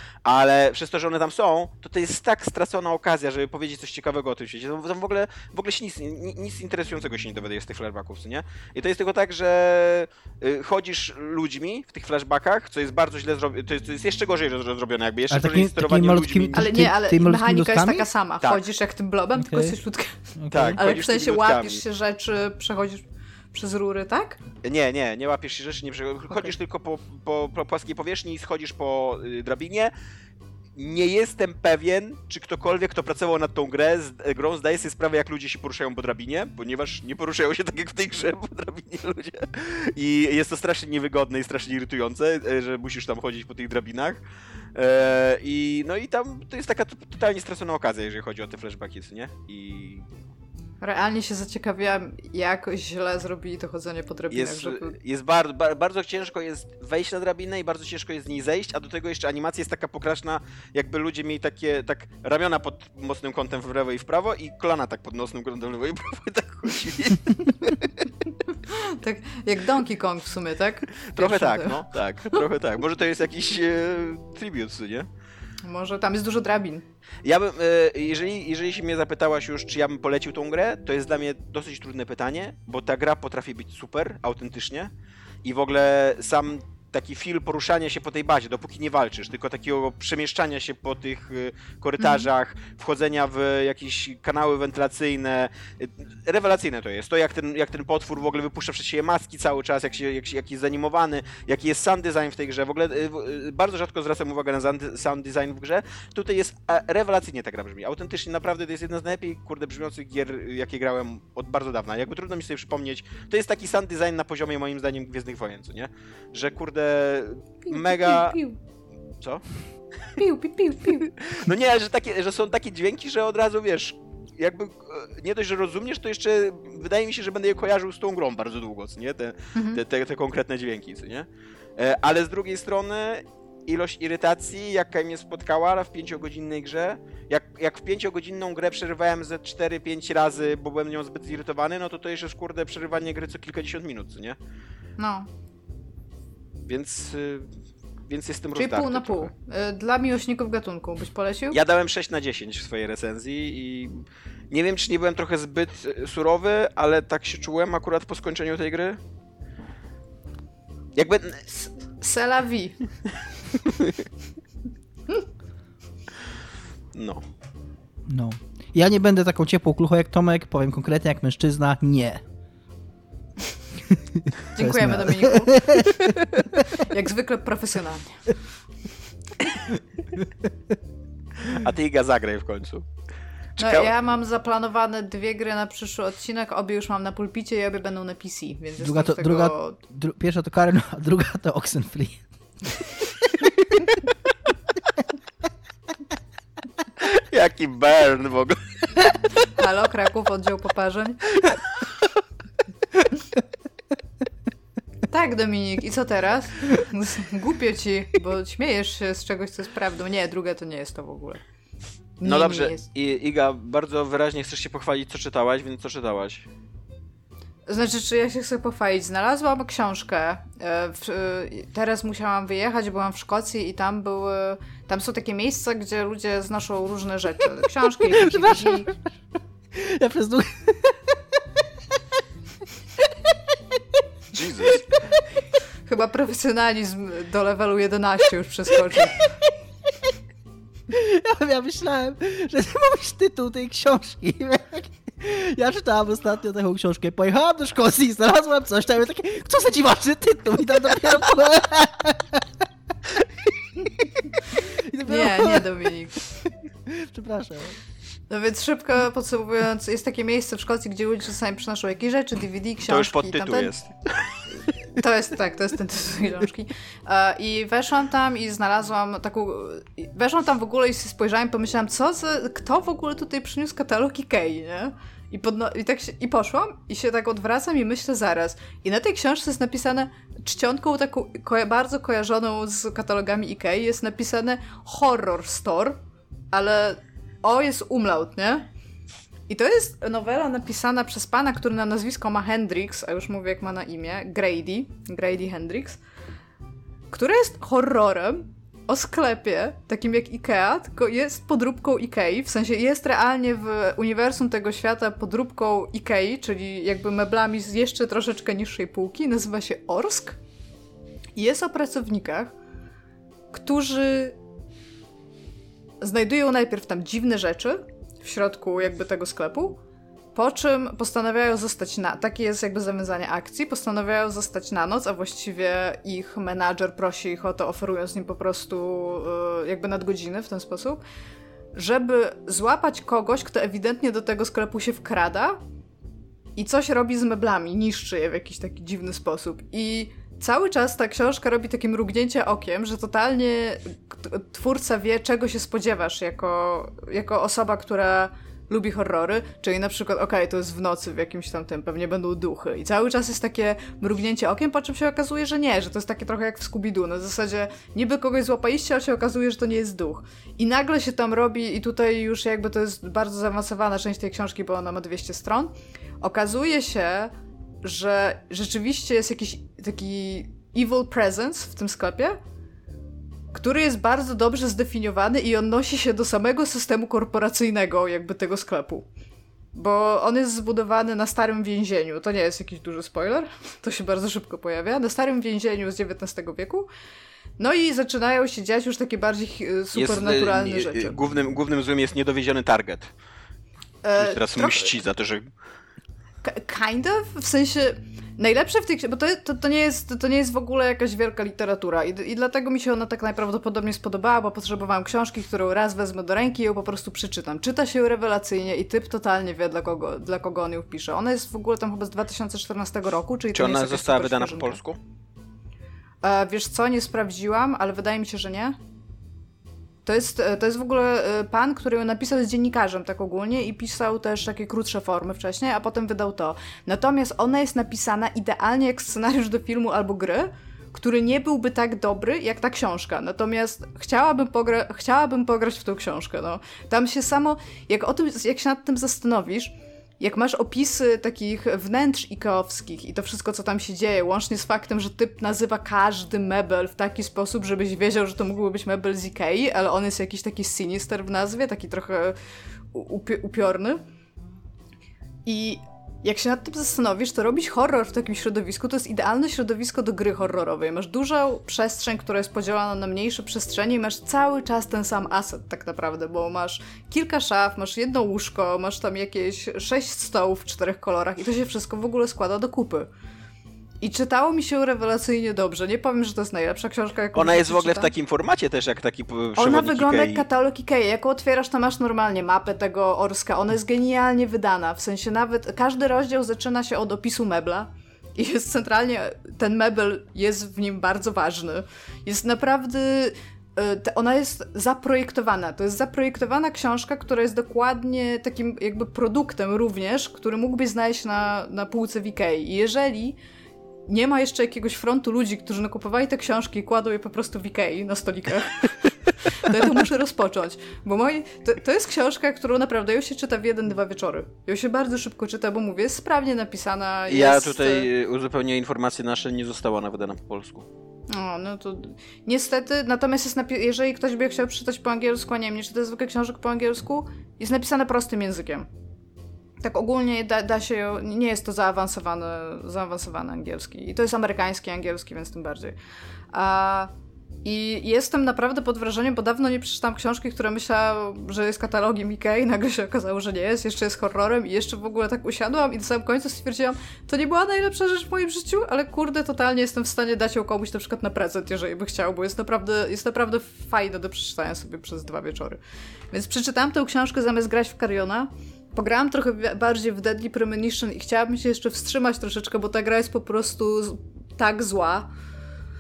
Ale przez to, że one tam są, to to jest tak stracona okazja, żeby powiedzieć coś ciekawego o tym świecie. Tam w ogóle, w ogóle się nic, ni- nic interesującego się nie dowiaduje z tych flashbacków, nie? I to jest tylko tak, że y, chodzisz ludźmi w tych flashbackach, co jest bardzo źle zrobione, to jest, to jest jeszcze gorzej zro- zrobione, jakby jeszcze Ale gorzej sterowanie ludźmi. Ale Ty- nie, ale malutkimi mechanika jest taka sama. Tak. Chodzisz jak tym blobem, tylko Okej. jesteś ludkiem. Tak, Ale w sensie łapisz się rzeczy, przechodzisz przez rury, tak? Nie, nie, nie łapiesz się rzeczy, nie prze... chodzisz tylko po, po, po płaskiej powierzchni, schodzisz po y, drabinie. Nie jestem pewien, czy ktokolwiek, kto pracował nad tą grę, z, grą, zdaje sobie sprawę, jak ludzie się poruszają po drabinie, ponieważ nie poruszają się tak jak w tej grze po drabinie ludzie. I jest to strasznie niewygodne i strasznie irytujące, e, że musisz tam chodzić po tych drabinach. E, I no i tam to jest taka totalnie stracona okazja, jeżeli chodzi o te flashbacki, nie? I Realnie się zaciekawiłam, jak źle zrobili to chodzenie po drabinach, jest, żeby... jest bardzo, bardzo ciężko jest wejść na drabinę i bardzo ciężko jest z niej zejść, a do tego jeszcze animacja jest taka pokraczna, jakby ludzie mieli takie, tak ramiona pod mocnym kątem w lewo i w prawo i kolana tak pod mocnym kątem w lewo i w prawo i tak chodzili. Tak jak Donkey Kong w sumie, tak? Trochę Pierwszy tak, no, tak, trochę tak. Może to jest jakiś e, tribute, nie? Może tam jest dużo drabin. Ja bym, e, jeżeli, jeżeli się mnie zapytałaś już, czy ja bym polecił tą grę, to jest dla mnie dosyć trudne pytanie, bo ta gra potrafi być super, autentycznie i w ogóle sam taki feel poruszania się po tej bazie, dopóki nie walczysz, tylko takiego przemieszczania się po tych y, korytarzach, wchodzenia w jakieś kanały wentylacyjne. Y, Rewelacyjne to jest. To jak ten, jak ten potwór w ogóle wypuszcza przed siebie maski cały czas, jak, się, jak, jak jest zanimowany, jaki jest sound design w tej grze. W ogóle y, bardzo rzadko zwracam uwagę na sound- design w grze. Tutaj jest rewelacyjnie ta gra brzmi. Autentycznie naprawdę to jest jedna z najlepiej kurde brzmiących gier, jakie grałem od bardzo dawna. Jakby trudno mi sobie przypomnieć. To jest taki sound design na poziomie moim zdaniem Gwiezdnych Wojen, co nie? Że kurde Piu, mega... piu, piu. Co? Piu, piu, piu, piu. No nie, że, takie, że są takie dźwięki, że od razu wiesz, jakby e, nie dość, że rozumiesz, to jeszcze wydaje mi się, że będę je kojarzył z tą grą bardzo długo, co nie? Te, Mhm. te, te, te konkretne dźwięki, co nie? E, Ale z drugiej strony ilość irytacji, jaka mnie spotkała w pięciogodzinnej grze, jak, jak w pięciogodzinną grę przerywałem ze 4-5 razy, bo byłem nią zbyt zirytowany, no to to jeszcze kurde przerywanie gry co kilkadziesiąt minut, co nie? No, Więc, y, więc jestem czyli pół na pół. trochę. Y, Dla miłośników gatunku byś polecił? Ja dałem 6 na 10 w swojej recenzji i nie wiem, czy nie byłem trochę zbyt y, surowy, ale tak się czułem akurat po skończeniu tej gry. Jakby. C'est la vie. No. No. Ja nie będę taką ciepłą kluchą jak Tomek, powiem konkretnie jak mężczyzna, nie. Dziękujemy. Dominiku. Jak zwykle profesjonalnie. A ty Iga zagraj w końcu. No, ja mam zaplanowane dwie gry na przyszły odcinek, obie już mam na pulpicie i obie będą na PC, więc Druga to, tego... druga, dru, pierwsza to Karen, a druga to Oxenfree. Jaki burn w ogóle. Halo, Kraków, oddział poparzeń. Tak, Dominik, i co teraz? Głupio ci, bo śmiejesz się z czegoś, co jest prawdą. Nie, druga to nie jest to w ogóle. Nie, No nie dobrze, jest. I, Iga, bardzo wyraźnie chcesz się pochwalić, co czytałaś, więc co czytałaś? Znaczy, czy ja się chcę pochwalić? Znalazłam książkę. e, e, teraz musiałam wyjechać, byłam w Szkocji i tam były. Tam są takie miejsca, gdzie ludzie znoszą różne rzeczy. Książki. DVD. Ja przez długo... Jesus. Chyba profesjonalizm do levelu 11 już przeskoczył. Ja, ja myślałem, że ty mówisz tytuł tej książki. Ja czytałam ostatnio taką książkę, pojechałam do Szkocji, znalazłam coś tam, i takie, co za dziwaczny tytuł i tam dopiero... I dopiero... Nie, nie, Dominik. Przepraszam. No więc szybko podsumowując, jest takie miejsce w Szkocji, gdzie ludzie czasami przynoszą jakieś rzeczy, DVD, książki. To już podtytuł tamten- jest. To jest, tak, to jest ten tytuł książki. E, I weszłam tam i znalazłam taką... Weszłam tam w ogóle i spojrzałam pomyślałam, co. Kto w ogóle tutaj przyniósł katalog Ikei, nie? I, podno... I, tak się... I poszłam i się tak odwracam i myślę zaraz. I na tej książce jest napisane czcionką taką koja... bardzo kojarzoną z katalogami Ikei jest napisane Horror Store, ale O jest umlaut, nie? I to jest nowela napisana przez pana, który na nazwisko ma Hendrix, a już mówię jak ma na imię, Grady, Grady Hendrix, która jest horrorem o sklepie, takim jak Ikea, tylko jest podróbką Ikei, w sensie jest realnie w uniwersum tego świata podróbką Ikei, czyli jakby meblami z jeszcze troszeczkę niższej półki, nazywa się Orsk. I jest o pracownikach, którzy znajdują najpierw tam dziwne rzeczy w środku jakby tego sklepu, po czym postanawiają zostać na... Takie jest jakby zawiązanie akcji. Postanawiają zostać na noc, a właściwie ich menadżer prosi ich o to, oferując im po prostu y, jakby nadgodziny w ten sposób, żeby złapać kogoś, kto ewidentnie do tego sklepu się wkrada i coś robi z meblami, niszczy je w jakiś taki dziwny sposób. I cały czas ta książka robi takie mrugnięcie okiem, że totalnie twórca wie, czego się spodziewasz jako, jako osoba, która lubi horrory, czyli na przykład, okej, to jest w nocy w jakimś tam tym, pewnie będą duchy. I cały czas jest takie mrugnięcie okiem, po czym się okazuje, że nie, że to jest takie trochę jak w Scooby-Doo. Na zasadzie niby kogoś złapaliście, ale się okazuje, że to nie jest duch. I nagle się tam robi, i tutaj już jakby to jest bardzo zaawansowana część tej książki, bo ona ma 200 stron, okazuje się, że rzeczywiście jest jakiś taki evil presence w tym sklepie, który jest bardzo dobrze zdefiniowany i on nosi się do samego systemu korporacyjnego jakby tego sklepu. Bo on jest zbudowany na starym więzieniu. To nie jest jakiś duży spoiler, to się bardzo szybko pojawia. Na starym więzieniu z XIX wieku. No i zaczynają się dziać już takie bardziej e, supernaturalne Jest, y, rzeczy. Głównym, głównym złym jest niedowieziony target. E, teraz trochę- mści za to, że Kind of, w sensie najlepsze w tej książce, bo to, to, to, nie jest, to nie jest w ogóle jakaś wielka literatura i, i dlatego mi się ona tak najprawdopodobniej spodobała, bo potrzebowałam książki, którą raz wezmę do ręki i ją po prostu przeczytam. Czyta się ją rewelacyjnie i typ totalnie wie, dla kogo, dla kogo on ją pisze. Ona jest w ogóle tam chyba z 2014 roku, czyli czy ona została wydana po polsku? E, wiesz co, nie sprawdziłam, ale wydaje mi się, że nie. To jest, e, to jest w ogóle e, pan, który ją napisał z dziennikarzem tak ogólnie i pisał też takie krótsze formy wcześniej, a potem wydał to. Natomiast ona jest napisana idealnie jak scenariusz do filmu albo gry, który nie byłby tak dobry jak ta książka. Natomiast chciałabym, pogra- chciałabym pograć w tą książkę. No. Tam się samo, jak, o tym, jak się nad tym zastanowisz, jak masz opisy takich wnętrz ikeowskich i to wszystko, co tam się dzieje, łącznie z faktem, że typ nazywa każdy mebel w taki sposób, żebyś wiedział, że to mógłby być mebel z Ikei, ale on jest jakiś taki sinister w nazwie, taki trochę upi upiorny. I jak się nad tym zastanowisz, to robić horror w takim środowisku to jest idealne środowisko do gry horrorowej. Masz dużą przestrzeń, która jest podzielona na mniejsze przestrzenie i masz cały czas ten sam aset tak naprawdę, bo masz kilka szaf, masz jedno łóżko, masz tam jakieś sześć stołów w czterech kolorach i to się wszystko w ogóle składa do kupy. I czytało mi się rewelacyjnie dobrze. Nie powiem, że to jest najlepsza książka, jaką Ona jest w ogóle w takim formacie też, jak taki Ona wygląda Ikei. jak katalog Ikei. Jak otwierasz, to masz normalnie mapę tego Orska. Ona jest genialnie wydana. W sensie nawet każdy rozdział zaczyna się od opisu mebla. I jest centralnie, ten mebel jest w nim bardzo ważny. Jest naprawdę e, ona jest zaprojektowana. To jest zaprojektowana książka, która jest dokładnie takim jakby produktem również, który mógłbyś znaleźć na, na półce w Ikei. I jeżeli nie ma jeszcze jakiegoś frontu ludzi, którzy nakupowali te książki i kładą je po prostu w Ikei na stolikach, to ja to muszę rozpocząć. Bo moi, to, to, jest książka, którą naprawdę ją się czyta w jeden, dwa wieczory. Ją się bardzo szybko czyta, bo mówię, jest sprawnie napisana. Ja jest... tutaj e, uzupełnię informacje nasze, nie została ona wydana po polsku. O, no to niestety, natomiast jest napi- jeżeli ktoś by chciał przeczytać po angielsku, a nie wiem, nie czyta zwykle książek po angielsku, jest napisane prostym językiem tak ogólnie da, da się, nie jest to zaawansowany, zaawansowany angielski. I to jest amerykański angielski, więc tym bardziej. A, I jestem naprawdę pod wrażeniem, bo dawno nie przeczytałam książki, która myślała, że jest katalogiem Ikei, nagle się okazało, że nie jest, jeszcze jest horrorem i jeszcze w ogóle tak usiadłam i na samym końcu stwierdziłam, to nie była najlepsza rzecz w moim życiu, ale kurde, totalnie jestem w stanie dać ją komuś na przykład na prezent, jeżeli by chciał, bo jest naprawdę, jest naprawdę fajne do przeczytania sobie przez dwa wieczory. Więc przeczytałam tę książkę zamiast grać w Kariona Pograłam trochę bardziej w Deadly Premonition i chciałabym się jeszcze wstrzymać troszeczkę, bo ta gra jest po prostu tak zła,